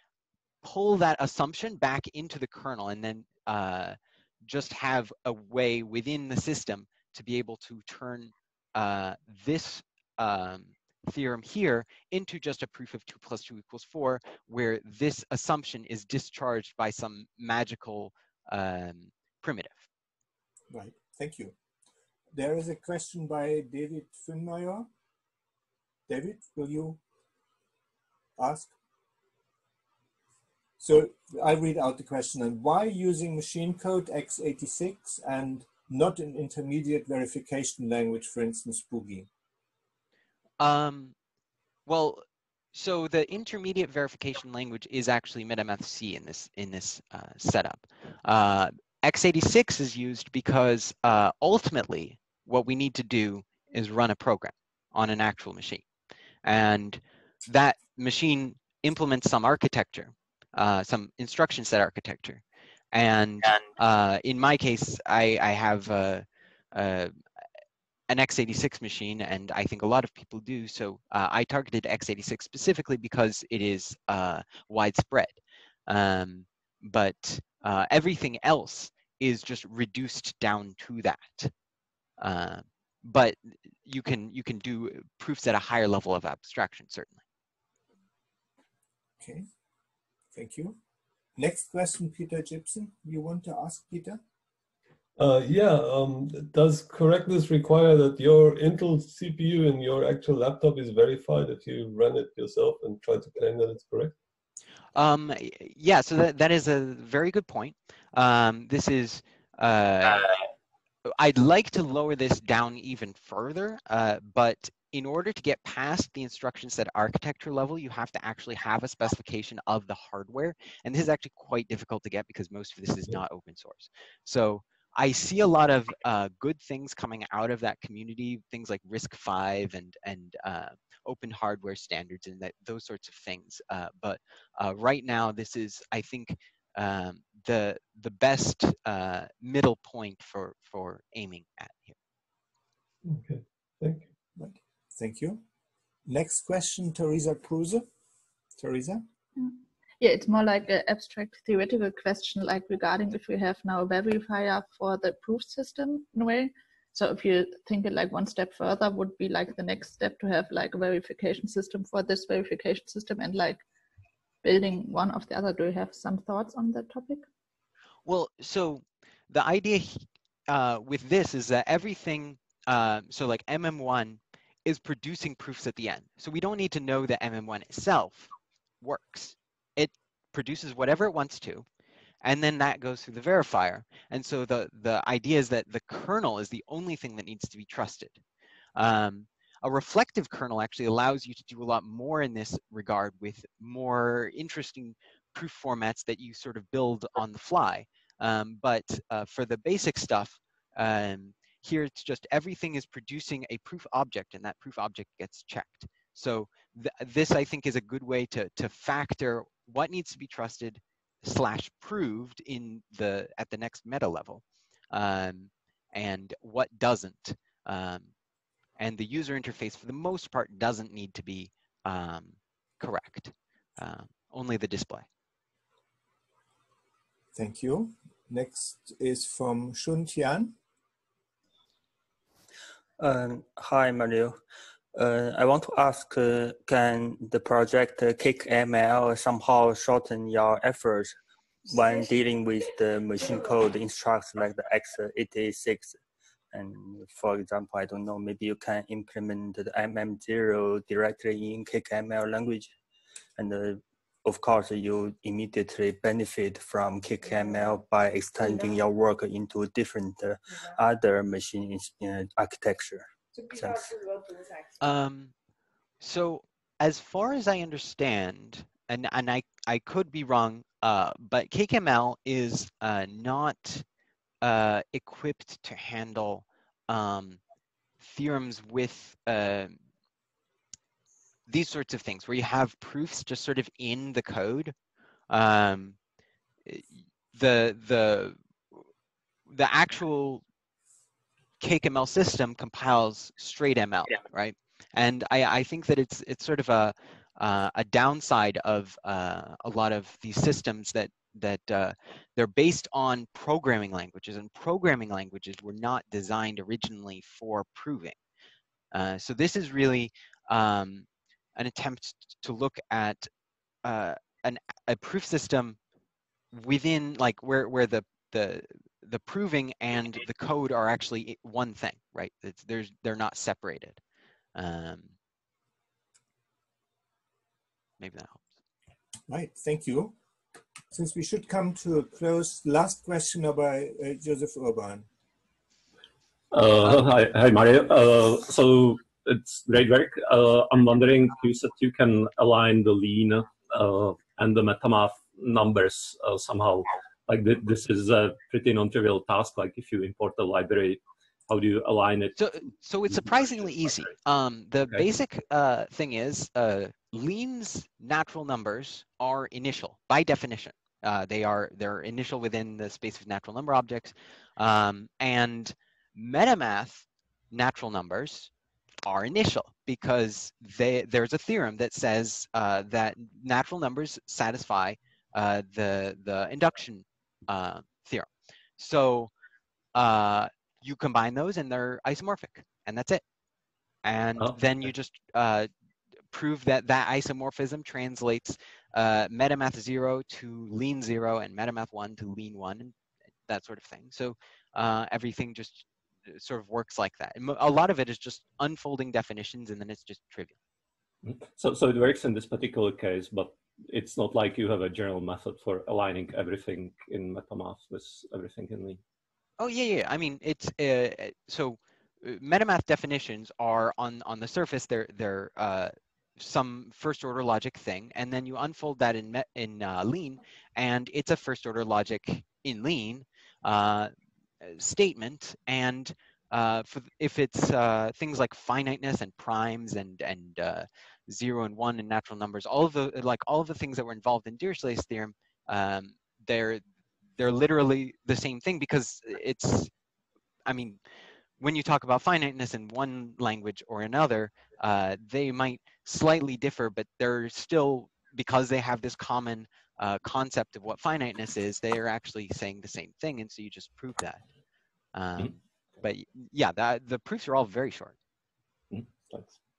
pull that assumption back into the kernel and then uh, just have a way within the system to be able to turn uh, this um, theorem here into just a proof of 2 plus 2 equals 4, where this assumption is discharged by some magical um, primitive. Right, thank you. There is a question by David Finnmeyer. David, will you ask? So I read out the question, and why using machine code x86 and not an intermediate verification language, for instance, Boogie? Um, well, so the intermediate verification language is actually MetaMath C in this in this uh, setup. Uh, x86 is used because uh, ultimately what we need to do is run a program on an actual machine, and that machine implements some architecture uh, some instruction set architecture. And uh, in my case, I, I have a, a, an x86 machine, and I think a lot of people do. So uh, I targeted x86 specifically because it is uh, widespread. Um, but uh, everything else is just reduced down to that. Uh, but you can you can do proofs at a higher level of abstraction, certainly. Okay. Thank you. Next question, Peter Gibson. You want to ask, Peter? Uh, yeah, um, does correctness require that your Intel CPU in your actual laptop is verified if you run it yourself and try to claim that it's correct? Um, yeah, so that, that is a very good point. Um, this is, uh, I'd like to lower this down even further, uh, but in order to get past the instruction set architecture level, you have to actually have a specification of the hardware. And this is actually quite difficult to get because most of this is not open source. So I see a lot of uh, good things coming out of that community, things like RISC-V and, and uh, open hardware standards and that, those sorts of things. Uh, but uh, right now, this is, I think, um, the, the best uh, middle point for, for aiming at here. Okay, thank you. Thank you. Next question, Teresa Kruse. Teresa? Yeah, it's more like an abstract theoretical question, like regarding if we have now a verifier for the proof system in a way. So if you think it like one step further would be like the next step to have like a verification system for this verification system and like building one of the other. Do you have some thoughts on that topic? Well, so the idea uh, with this is that everything, uh, so like MM1 is producing proofs at the end. So we don't need to know that MM1 itself works. It produces whatever it wants to, and then that goes through the verifier. And so the, the idea is that the kernel is the only thing that needs to be trusted. Um, a reflective kernel actually allows you to do a lot more in this regard with more interesting proof formats that you sort of build on the fly. Um, but uh, for the basic stuff, um, here it's just everything is producing a proof object and that proof object gets checked. So th this I think is a good way to, to factor what needs to be trusted slash proved in the at the next meta level um, and what doesn't. Um, and the user interface for the most part doesn't need to be um, correct, uh, only the display. Thank you. Next is from Shun Tian. Um, hi, Mario. Uh, I want to ask, uh, can the project uh, CakeML somehow shorten your efforts when dealing with the machine code instructs like the x86? And for example, I don't know, maybe you can implement the MM0 directly in CakeML language. And uh, of course, you immediately benefit from CakeML by extending your work into different uh, other machine uh, architecture. Thanks. Um, so as far as I understand, and, and I, I could be wrong, uh, but CakeML is uh, not uh, equipped to handle um, theorems with uh, these sorts of things where you have proofs just sort of in the code. Um, the the the actual CakeML system compiles straight ML, yeah. right? And I, I think that it's it's sort of a uh, a downside of uh, a lot of these systems that that uh, they're based on programming languages, and programming languages were not designed originally for proving. Uh, so this is really um, an attempt to look at uh, an, a proof system within like where where the the the proving and the code are actually one thing, right? It's, there's they're not separated. Um, maybe that helps. Right, thank you. Since we should come to a close, last question by uh, Josef Urban. Uh, hi, hi, Mario. Uh, so it's great work. Uh, I'm wondering, you said you can align the Lean uh, and the Metamath numbers uh, somehow. Like th this is a pretty non-trivial task. Like if you import a library, how do you align it? So, so it's surprisingly easy. Um, the okay. basic uh, thing is uh, Lean's natural numbers are initial by definition. Uh, they are they're initial within the space of natural number objects, um, and Metamath natural numbers are initial because they, there's a theorem that says uh, that natural numbers satisfy uh, the, the induction uh, theorem. So uh, you combine those and they're isomorphic and that's it. And oh, then you just uh, prove that that isomorphism translates uh, Metamath 0 to Lean 0 and Metamath 1 to Lean 1 and that sort of thing. So uh, everything just sort of works like that. And A lot of it is just unfolding definitions and then it's just trivial. So, so it works in this particular case, but it's not like you have a general method for aligning everything in Metamath with everything in Lean. Oh yeah, yeah. I mean, it's uh, so uh, Metamath definitions are on on the surface. They're they're uh, some first order logic thing, and then you unfold that in met, in uh, Lean, and it's a first order logic in Lean. Uh, statement and uh, for, if it's uh, things like finiteness and primes and and uh, zero and one and natural numbers, all of the like all of the things that were involved in Dirichlet's theorem, um, they're they're literally the same thing because it's, I mean, when you talk about finiteness in one language or another, uh, they might slightly differ, but they're still because they have this common uh, concept of what finiteness is, they are actually saying the same thing, and so you just prove that. Um, mm -hmm. But yeah, that, the proofs are all very short. Mm -hmm. Thanks.